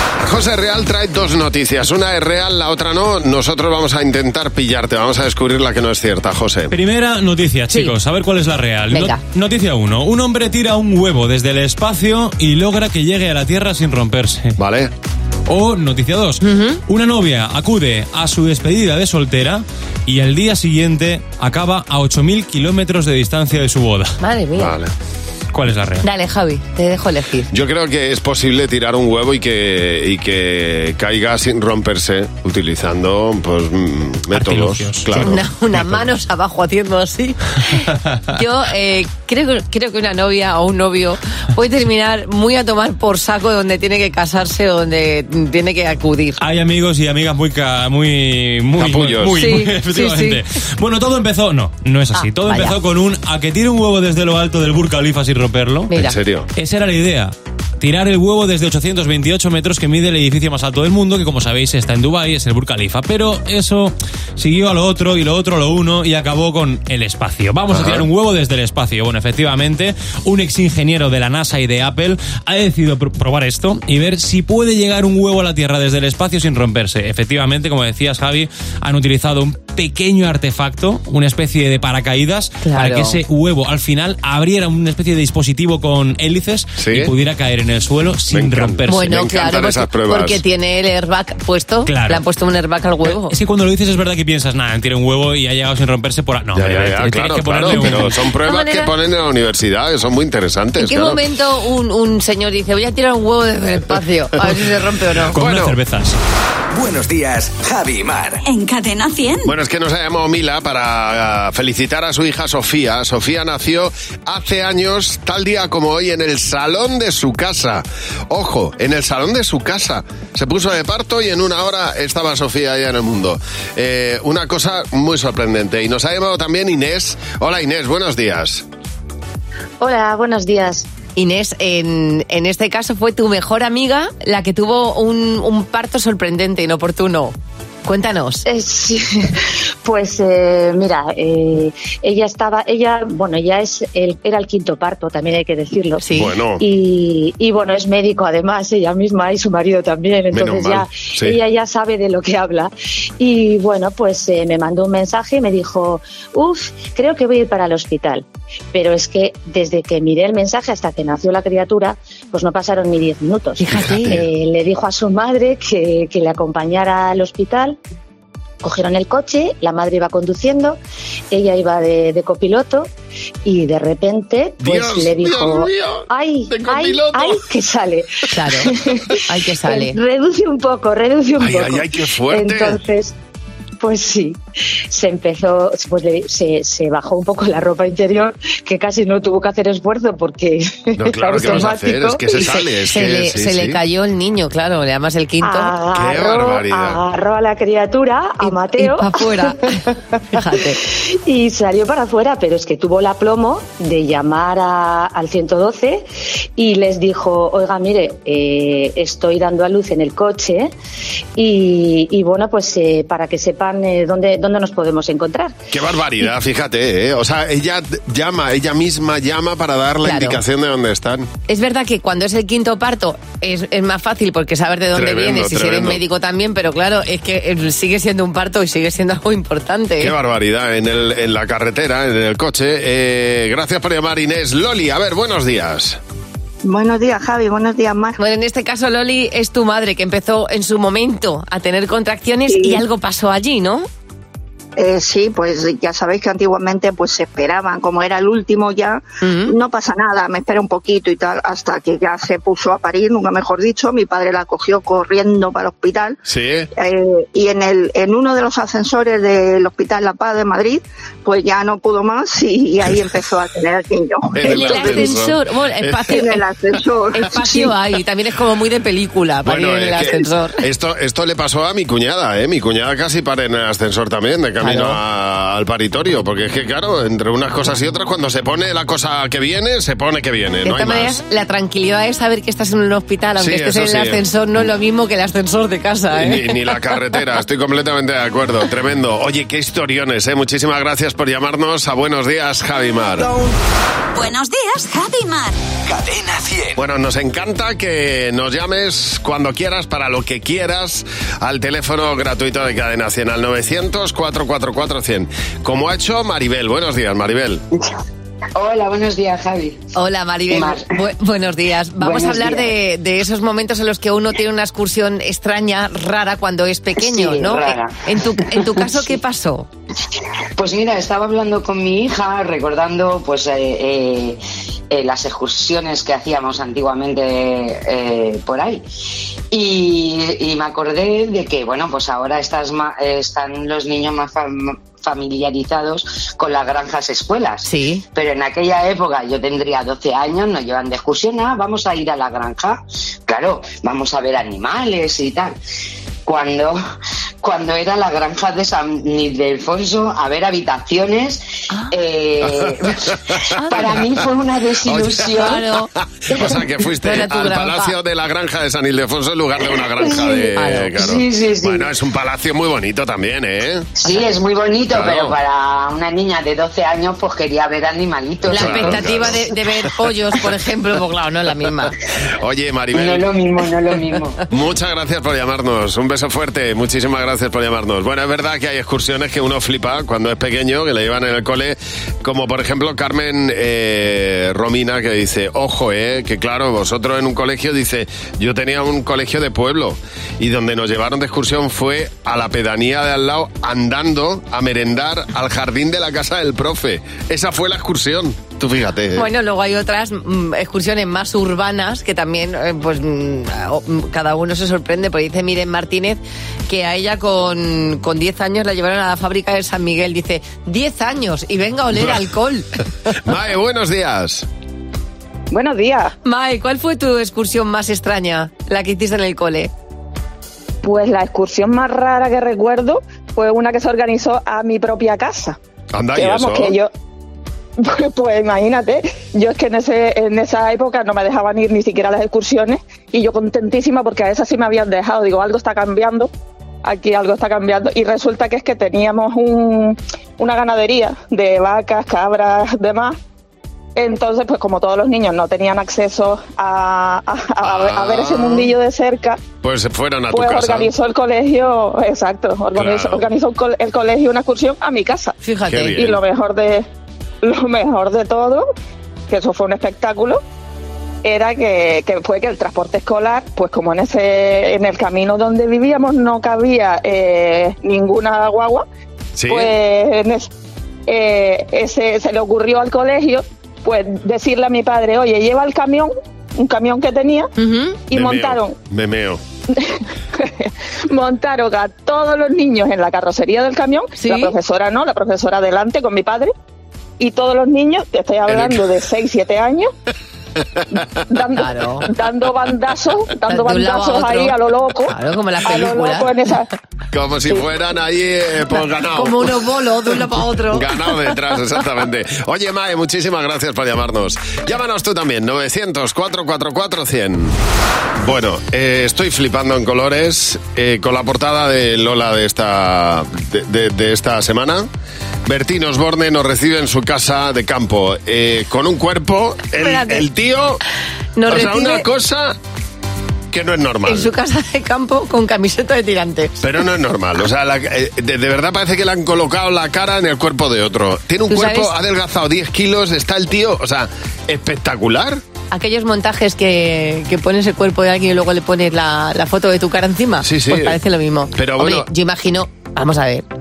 José Real trae dos noticias. Una es real, la otra no. Nosotros vamos a intentar pillarte. Vamos a descubrir la que no es cierta, José. Primera noticia, chicos, a ver cuál es la real. Venga. No- noticia 1. Un hombre tira un huevo desde el espacio y logra que llegue a la Tierra sin romperse. Vale. O noticia 2. Una novia acude a su despedida de soltera y al día siguiente acaba a 8.000 kilómetros de distancia de su boda. Madre mía. ¿Cuál es la real? Dale, Javi, te dejo elegir. Yo creo que es posible tirar un huevo y que, y que caiga sin romperse utilizando pues mm, métodos. Claro. Una- unas manos abajo haciendo así. Yo eh, creo, creo que una novia o un novio puede terminar muy a tomar por saco donde tiene que casarse o donde tiene que acudir. Hay amigos y amigas muy ca- muy muy Capullos. muy, Sí, muy- sí, efectivamente. Bueno, todo empezó, no, no es así. Ah, todo vaya. empezó con un a que tire un huevo desde lo alto del Burj Khalifa sin romperlo. Mira. ¿En serio? Esa era la idea. Tirar el huevo desde 828 metros que mide el edificio más alto del mundo, que como sabéis está en Dubái, es el Burj Khalifa. Pero eso siguió a lo otro y lo otro a lo uno y acabó con el espacio. Vamos a Ajá. tirar un huevo desde el espacio. Bueno, efectivamente, un ex ingeniero de la NASA y de Apple ha decidido pr- probar esto y ver si puede llegar un huevo a la Tierra desde el espacio sin romperse. Efectivamente, como decías, Javi, han utilizado un pequeño artefacto, una especie de paracaídas, para Claro. que ese huevo al final abriera una especie de dispositivo con hélices y pudiera caer en el suelo sin romperse. Bueno, claro, porque, porque tiene el airbag puesto. Claro. Le han puesto un airbag al huevo. Es que cuando lo dices es verdad que piensas, nada, tiene un huevo y ha llegado sin romperse por... a-". No, Ya, hombre, ya, ya, tienes Eh, ah, claro, que claro, ponerle un- pero son pruebas que manera- ponen en la universidad, que son muy interesantes. ¿En qué claro. momento un, un señor dice voy a tirar un huevo desde el espacio? A ver si se rompe o no. Con unas cervezas. Buenos días, Javi y Mar. En Cadena 100. Bueno, es que nos ha llamado Mila para ah, felicitar a su hija Sofía. Sofía nació hace años, tal día como hoy, en el salón de su casa. Ojo, en el salón de su casa. Se puso de parto y en una hora estaba Sofía ya en el mundo. Eh, una cosa muy sorprendente. Y nos ha llamado también Inés. Hola Inés, buenos días. Hola, buenos días. Inés, en, en este caso fue tu mejor amiga la que tuvo un, un parto sorprendente, inoportuno. Cuéntanos. Eh, sí, pues eh, mira, eh, ella estaba, ella, bueno, ya es el, era el quinto parto, también hay que decirlo. Sí. Bueno. Y, y, bueno, es médico además, ella misma y su marido también, Menos entonces mal, ya, sí. ella ya sabe de lo que habla. Y bueno, pues eh, me mandó un mensaje y me dijo, uff, creo que voy a ir para el hospital. Pero es que desde que miré el mensaje hasta que nació la criatura, pues no pasaron ni 10 minutos. Eh, le dijo a su madre que, que le acompañara al hospital cogieron el coche, la madre iba conduciendo, ella iba de, de copiloto y de repente pues Dios, le dijo, Dios mío, ay, ay, ay, que sale. Pues, Claro, ay, que sale. reduce un poco, reduce un Ay, poco. ay, ay, qué fuerte. Entonces, pues sí, se empezó, pues le- se, se bajó un poco la ropa interior, que casi no tuvo que hacer esfuerzo porque No, claro, ¿qué vas a hacer? automático. Es que se sale, es Se, que le, sí, se sí. le cayó el niño, claro, le además el quinto. agarró, agarró a la criatura, a Mateo. pa' fuera. y salió para afuera, pero es que tuvo el aplomo de llamar a- al 112 y les dijo, oiga, mire, eh, estoy dando a luz en el coche y, y bueno, pues eh, para que sepan eh, dónde, dónde nos podemos encontrar. Qué barbaridad, fíjate, ¿eh? O sea, ella llama, ella misma llama para dar la Claro. indicación de dónde están. Es verdad que cuando es el quinto parto es, es más fácil porque saber de dónde Tremendo, vienes y si eres tremendo. médico también, pero claro, es que eh, sigue siendo un parto y sigue siendo algo importante. ¿eh? Qué barbaridad, en, el, en la carretera, en el coche. Eh, gracias por llamar, Inés. Loli, a ver, buenos días. Buenos días, Javi. Buenos días, Mar. Bueno, en este caso, Loli es tu madre que empezó en su momento a tener contracciones y algo pasó allí, ¿no? Eh, sí, pues ya sabéis que antiguamente pues se esperaban, como era el último ya, no pasa nada, me espera un poquito y tal, hasta que ya se puso a parir, nunca mejor dicho, mi padre la cogió corriendo para el hospital Sí. eh, y en el en uno de los ascensores del Hospital La Paz de Madrid, pues ya no pudo más y, y ahí empezó a tener aquello. En el Entonces, ascensor. Bueno, Eh, espacio- en el ascensor. Espacio sí. hay, también es como muy de película, parir en el es que ascensor. Esto, esto le pasó a mi cuñada, ¿eh? Mi cuñada casi para en el ascensor también, de camino Claro. a- al paritorio, porque es que, claro, entre unas cosas y otras, cuando se pone la cosa que viene, se pone que viene, de no hay todas maneras, más. la tranquilidad es saber que estás en un hospital, aunque Sí, estés eso en el sí. ascensor, no es lo mismo que el ascensor de casa. ¿eh? Ni, ni la carretera, estoy completamente de acuerdo, tremendo. Oye, qué historiones, ¿eh? Muchísimas gracias por llamarnos a Buenos Días, Javimar. Buenos días, Javi Mar. Cadena 100. Bueno, nos encanta que nos llames cuando quieras, para lo que quieras, al teléfono gratuito de Cadena 100, al 900-444-100. Como ha hecho Maribel. Buenos días, Maribel. Hola, buenos días, Javi. Hola, Maribel. Mar. Bu- buenos días. Vamos Buenos a hablar días. de, de esos momentos en los que uno tiene una excursión extraña, rara, cuando es pequeño, Sí, ¿no? rara. En tu, en tu caso, ¿qué pasó? Pues mira, estaba hablando con mi hija, recordando pues eh, eh, eh, las excursiones que hacíamos antiguamente eh, por ahí. Y, y me acordé de que, bueno, pues ahora estás ma- eh, están los niños más fam- familiarizados con las granjas escuelas. Sí. Pero en aquella época yo tendría 12 años, nos llevan de excursión, ah, vamos a ir a la granja. Claro, vamos a ver animales y tal. cuando, cuando era la granja de San Ildefonso a ver habitaciones. Ah. eh, para mí fue una desilusión. O sea, que fuiste Era al tu granja. Palacio de la Granja de San Ildefonso en lugar de una granja de... Claro. claro. Sí, sí, sí. Bueno, es un palacio muy bonito también, ¿eh? Sí, es muy bonito, Claro. pero para una niña de 12 años, pues quería ver animalitos. La Entonces- expectativa de, de ver pollos, por ejemplo, pues claro, no es la misma. Oye, Maribel. No es lo mismo, no es lo mismo. Muchas gracias por llamarnos. Un beso fuerte. Muchísimas gracias por llamarnos. Bueno, es verdad que hay excursiones que uno flipa cuando es pequeño, que le llevan en el cole, como por ejemplo Carmen eh, Romina, que dice, ojo, eh, que claro, vosotros en un colegio, dice, yo tenía un colegio de pueblo y donde nos llevaron de excursión fue a la pedanía de al lado andando a merendar al jardín de la casa del profe. Esa fue la excursión. Tú fíjate. eh. Bueno, luego hay otras mm, excursiones más urbanas que también, eh, pues, mm, o- mm, cada uno se sorprende. Porque dice Miren Martínez que a ella con, con 10 años la llevaron a la fábrica de San Miguel. Dice, 10 años y venga a oler alcohol. Mae, buenos días. Buenos días. Mae, ¿cuál fue tu excursión más extraña? La que hiciste en el cole. Pues la excursión más rara que recuerdo fue una que se organizó a mi propia casa. Anda, que Ah, ¿y vamos, eso? que yo. Pues, pues imagínate, yo es que en, ese, en esa época no me dejaban ir ni siquiera a las excursiones y yo contentísima porque a esas sí me habían dejado. Digo, algo está cambiando, aquí algo está cambiando. Y resulta que es que teníamos un- una ganadería de vacas, cabras, demás. Entonces, pues como todos los niños no tenían acceso a, a- a- a ver ese Ah. mundillo de cerca, Pues se fueron a tu pues casa. organizó el colegio, exacto, organizó, Claro. organizó el col- el colegio una excursión a mi casa. Qué bien. Y lo mejor de lo mejor de todo, que eso fue un espectáculo, era que, que fue que el transporte escolar, pues como en ese en el camino donde vivíamos no cabía eh, ninguna guagua, Sí. pues en es- eh, ese, se le ocurrió al colegio pues decirle a mi padre, oye, lleva el camión, un camión que tenía, y Me montaron meo, Me meo. montaron a todos los niños en la carrocería del camión, la profesora no, la profesora delante con mi padre, y todos los niños, te estoy hablando de 6, 7 años, dando, dando bandazos, dando De un lado a bandazos ahí otro. a lo loco. Claro, como en las a lo películas. loco en esa- Como si fueran ahí eh, por ganado. Como unos bolos de uno para otro. Ganado detrás, exactamente. Oye, Mae, muchísimas gracias por llamarnos. Llámanos tú también, 900-444-100. Bueno, eh, estoy flipando en colores eh, con la portada de Lola de esta, de, de- de esta semana. Bertín Osborne nos recibe en su casa de campo eh, con un cuerpo, el, Espérate. el tío... Nos o sea, recibe- una cosa que no es normal. En su casa de campo con camiseta de tirantes. Pero no es normal, o sea, la- eh, de, de verdad parece que le han colocado la cara en el cuerpo de otro. Tiene un ¿Tú cuerpo, sabes? ha adelgazado 10 kilos, está el tío, o sea, espectacular. Aquellos montajes que, que pones el cuerpo de alguien y luego le pones la, la foto de tu cara encima. Sí, sí. Pues parece lo mismo. Pero Hombre, bueno. yo imagino, vamos a ver,